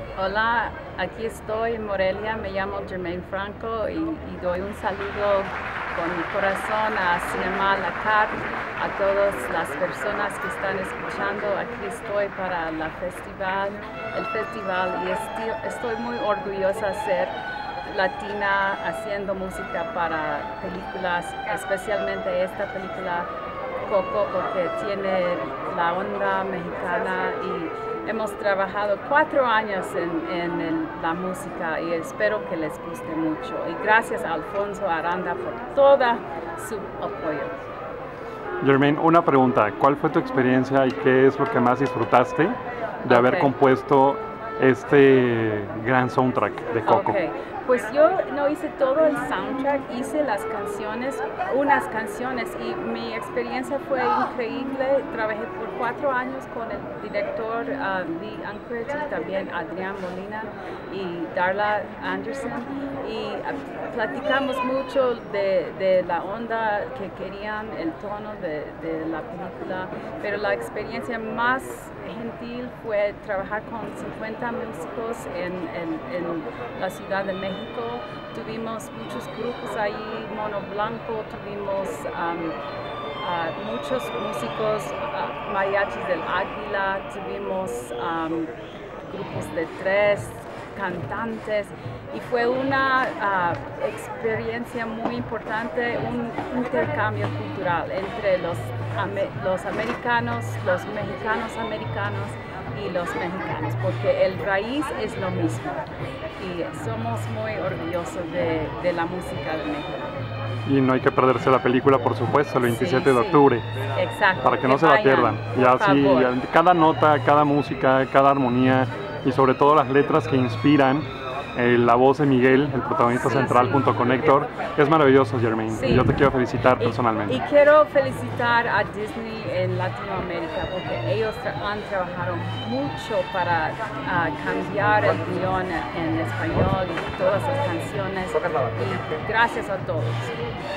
Hola, aquí estoy en Morelia, me llamo Germaine Franco y, doy un saludo con mi corazón a Cinema La a todas las personas que están escuchando. Aquí estoy para la festival, el festival y estoy muy orgullosa de ser latina haciendo música para películas, especialmente esta película Coco porque tiene la onda mexicana y hemos trabajado cuatro años en, en la música y espero que les guste mucho. Y gracias a Alfonso Aranda por toda su apoyo. Germaine, una pregunta. ¿Cuál fue tu experiencia y qué es lo que más disfrutaste de haber compuesto este gran soundtrack de Coco? Ok, pues yo no hice todo el soundtrack, hice las canciones, unas canciones y mi experiencia fue increíble. Trabajé por cuatro años con el director ah, Lee Anchorage y también Adrián Molina y Darla Anderson y ah, platicamos mucho de, de la onda que querían, el tono de, de la película, pero la experiencia más gentil fue trabajar con 50 músicos en, en- en la Ciudad de México. Tuvimos muchos grupos ahí, Mono Blanco, tuvimos am, ah, muchos músicos, ah, mariachis del Águila, tuvimos am, grupos de tres, cantantes y fue una ah, experiencia muy importante, un intercambio cultural entre los, los americanos, los mexicanos americanos y los mexicanos, porque el raíz es lo mismo y somos muy orgullosos de, de la música de México. Y no hay que perderse la película, por supuesto, el 27 Sí, de sí. octubre, Exacto. para que no se la vayan, pierdan. Y por así, ya- cada nota, cada música, cada armonía y sobre todo las letras que inspiran eh, la voz de Miguel, el protagonista Sí, central sí. junto con Héctor, es maravilloso, Germaine. Sí. Y yo te quiero felicitar Y- personalmente. Y, quiero felicitar a Disney en Latinoamérica porque ellos tra- han trabajado mucho para ah, cambiar el guion en español y todas las canciones. Y gracias a todos.